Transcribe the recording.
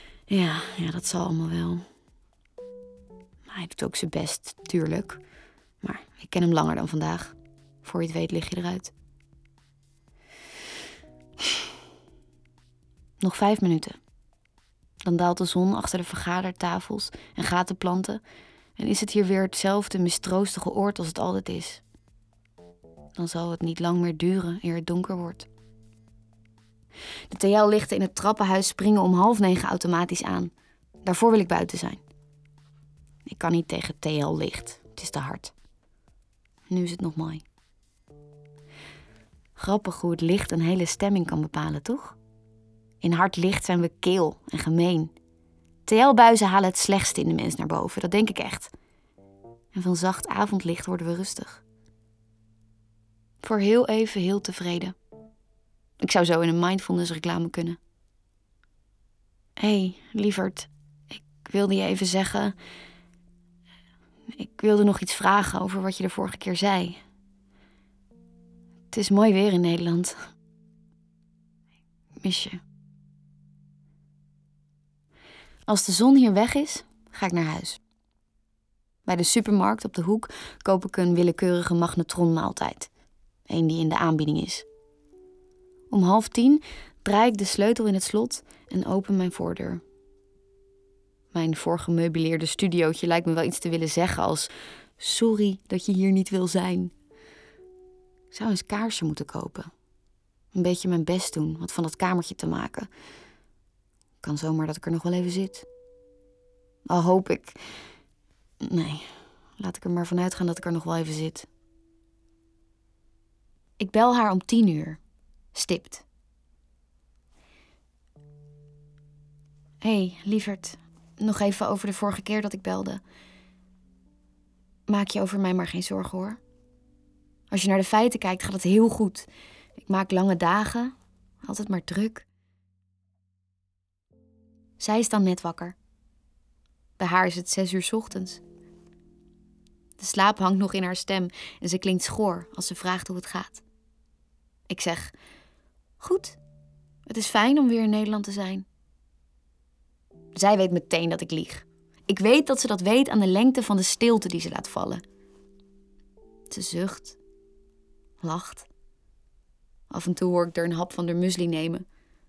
Ja, ja, dat zal allemaal wel. Hij doet ook zijn best, tuurlijk. Maar ik ken hem langer dan vandaag. Voor je het weet lig je eruit. Nog vijf minuten. Dan daalt de zon achter de vergadertafels en gatenplanten. En is het hier weer hetzelfde mistroostige oord als het altijd is. Dan zal het niet lang meer duren eer het donker wordt. De TL-lichten in het trappenhuis springen om half negen automatisch aan. Daarvoor wil ik buiten zijn. Ik kan niet tegen TL-licht. Het is te hard. Nu is het nog mooi. Grappig hoe het licht een hele stemming kan bepalen, toch? In hard licht zijn we keel en gemeen. TL-buizen halen het slechtste in de mens naar boven, dat denk ik echt. En van zacht avondlicht worden we rustig. Voor heel even heel tevreden. Ik zou zo in een mindfulness reclame kunnen. Hé, hey, lieverd, ik wilde je even zeggen. Ik wilde nog iets vragen over wat je de vorige keer zei. Het is mooi weer in Nederland. Ik mis je. Als de zon hier weg is, ga ik naar huis. Bij de supermarkt op de hoek koop ik een willekeurige magnetronmaaltijd. Een die in de aanbieding is. Om half tien draai ik de sleutel in het slot en open mijn voordeur. Mijn voorgemeubileerde studiootje lijkt me wel iets te willen zeggen als... Sorry dat je hier niet wil zijn. Ik zou eens kaarsen moeten kopen. Een beetje mijn best doen wat van dat kamertje te maken. Kan zomaar dat ik er nog wel even zit. Al hoop ik. Nee, laat ik er maar vanuit gaan dat ik er nog wel even zit. Ik bel haar om tien uur. Stipt. Hé, hey, lieverd. Nog even over de vorige keer dat ik belde. Maak je over mij maar geen zorgen hoor. Als je naar de feiten kijkt, gaat het heel goed. Ik maak lange dagen, altijd maar druk. Zij is dan net wakker. Bij haar is het zes uur ochtends. De slaap hangt nog in haar stem en ze klinkt schoor als ze vraagt hoe het gaat. Ik zeg: Goed, het is fijn om weer in Nederland te zijn. Zij weet meteen dat ik lieg. Ik weet dat ze dat weet aan de lengte van de stilte die ze laat vallen. Ze zucht, lacht. Af en toe hoor ik er een hap van de muesli nemen.